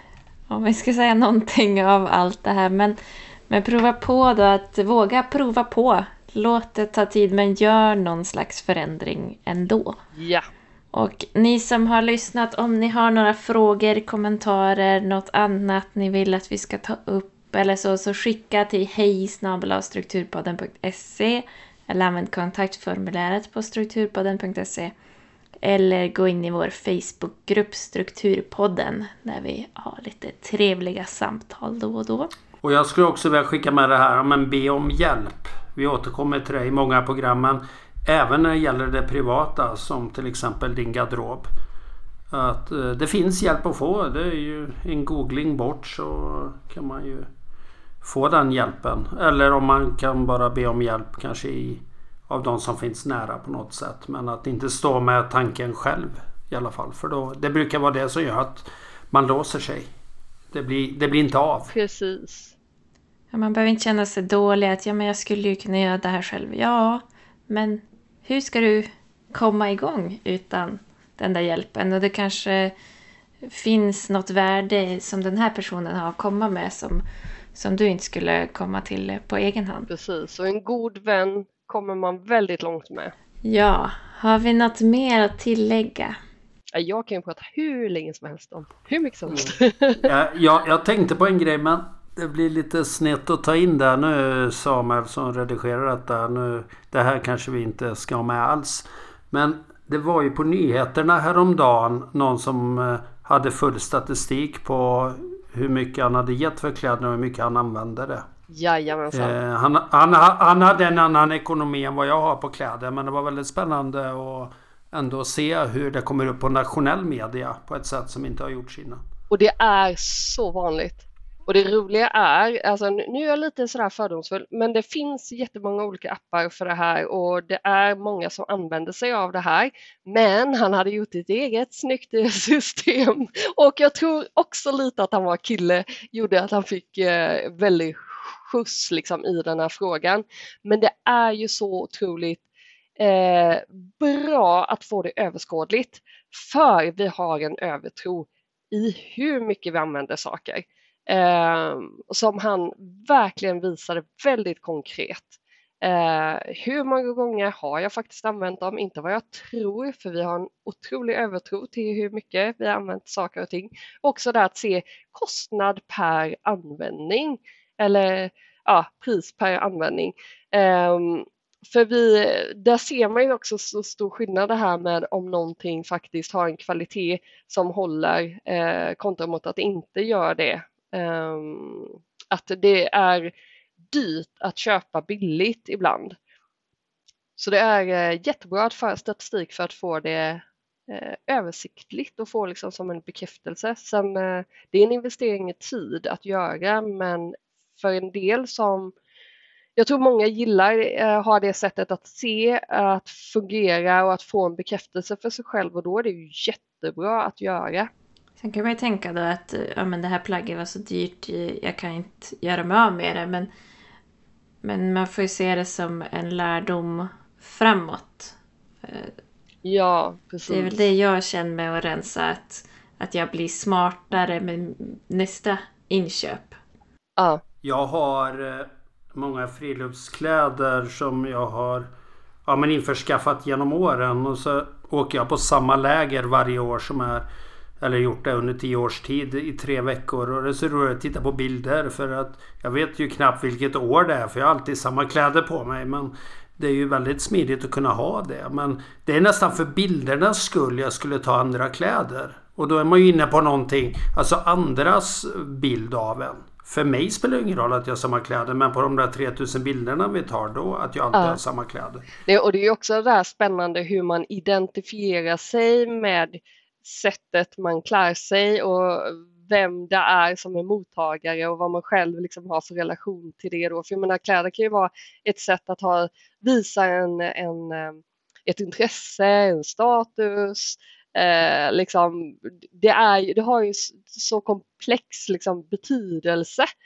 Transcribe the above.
om vi ska säga någonting av allt det här. Men, men prova på då att våga prova på. Låt det ta tid men gör någon slags förändring ändå. Ja. Och ni som har lyssnat, om ni har några frågor, kommentarer, något annat ni vill att vi ska ta upp eller så, så skicka till hej strukturpodden.se eller använd kontaktformuläret på strukturpodden.se. Eller gå in i vår Facebookgrupp Strukturpodden där vi har lite trevliga samtal då och då. Och jag skulle också vilja skicka med det här om en be om hjälp. Vi återkommer till det i många programmen. Även när det gäller det privata som till exempel din garderob. Att eh, det finns hjälp att få. Det är ju en googling bort så kan man ju få den hjälpen. Eller om man kan bara be om hjälp kanske i av de som finns nära på något sätt. Men att inte stå med tanken själv i alla fall. För då, det brukar vara det som gör att man låser sig. Det blir, det blir inte av. Precis. Ja, man behöver inte känna sig dålig att ja, men jag skulle ju kunna göra det här själv. Ja, men hur ska du komma igång utan den där hjälpen? Och det kanske finns något värde som den här personen har att komma med som, som du inte skulle komma till på egen hand. Precis, och en god vän kommer man väldigt långt med. Ja, har vi något mer att tillägga? Jag kan ju prata hur länge som helst om hur mycket som helst. Mm. ja, jag, jag tänkte på en grej men det blir lite snett att ta in där nu Samuel som redigerar detta. Nu, det här kanske vi inte ska ha med alls. Men det var ju på nyheterna häromdagen någon som eh, hade full statistik på hur mycket han hade gett för kläderna och hur mycket han använde det. Jajamensan. Eh, han, han, han hade en annan ekonomi än vad jag har på kläder men det var väldigt spännande att ändå se hur det kommer upp på nationell media på ett sätt som inte har gjorts innan. Och det är så vanligt. Och det roliga är, alltså nu är jag lite sådär fördomsfull, men det finns jättemånga olika appar för det här och det är många som använder sig av det här. Men han hade gjort ett eget snyggt system och jag tror också lite att han var kille gjorde att han fick eh, väldigt skjuts liksom i den här frågan. Men det är ju så otroligt eh, bra att få det överskådligt för vi har en övertro i hur mycket vi använder saker. Eh, som han verkligen visade väldigt konkret. Eh, hur många gånger har jag faktiskt använt dem? Inte vad jag tror, för vi har en otrolig övertro till hur mycket vi har använt saker och ting. Också det att se kostnad per användning eller ja, pris per användning. Eh, för vi, där ser man ju också så stor skillnad det här med om någonting faktiskt har en kvalitet som håller eh, kontra mot att det inte gör det. Um, att det är dyrt att köpa billigt ibland. Så det är eh, jättebra att föra statistik för att få det eh, översiktligt och få liksom som en bekräftelse. Sen, eh, det är en investering i tid att göra men för en del som jag tror många gillar har det sättet att se, att fungera och att få en bekräftelse för sig själv och då är det ju jättebra att göra. Sen kan man ju tänka då att ja, men det här plagget var så dyrt, jag kan inte göra mig av med det. Men, men man får ju se det som en lärdom framåt. Ja, precis. Det är väl det jag känner med att rensa, att, att jag blir smartare med nästa inköp. Ja. Jag har eh, många friluftskläder som jag har ja, men införskaffat genom åren och så åker jag på samma läger varje år som är eller gjort det under tio års tid i tre veckor. Och det är så roligt att titta på bilder för att jag vet ju knappt vilket år det är för jag har alltid samma kläder på mig. Men det är ju väldigt smidigt att kunna ha det. Men det är nästan för bildernas skull jag skulle ta andra kläder. Och då är man ju inne på någonting, alltså andras bild av en. För mig spelar det ingen roll att jag har samma kläder men på de där 3000 bilderna vi tar då att jag alltid ja. har samma kläder. Det, och det är också det här spännande hur man identifierar sig med sättet man klär sig och vem det är som är mottagare och vad man själv liksom har för relation till det. Då. För jag menar, kläder kan ju vara ett sätt att ha, visa en, en, eh, ett intresse, en status. Eh, liksom, det, är, det har ju så komplex liksom, betydelse.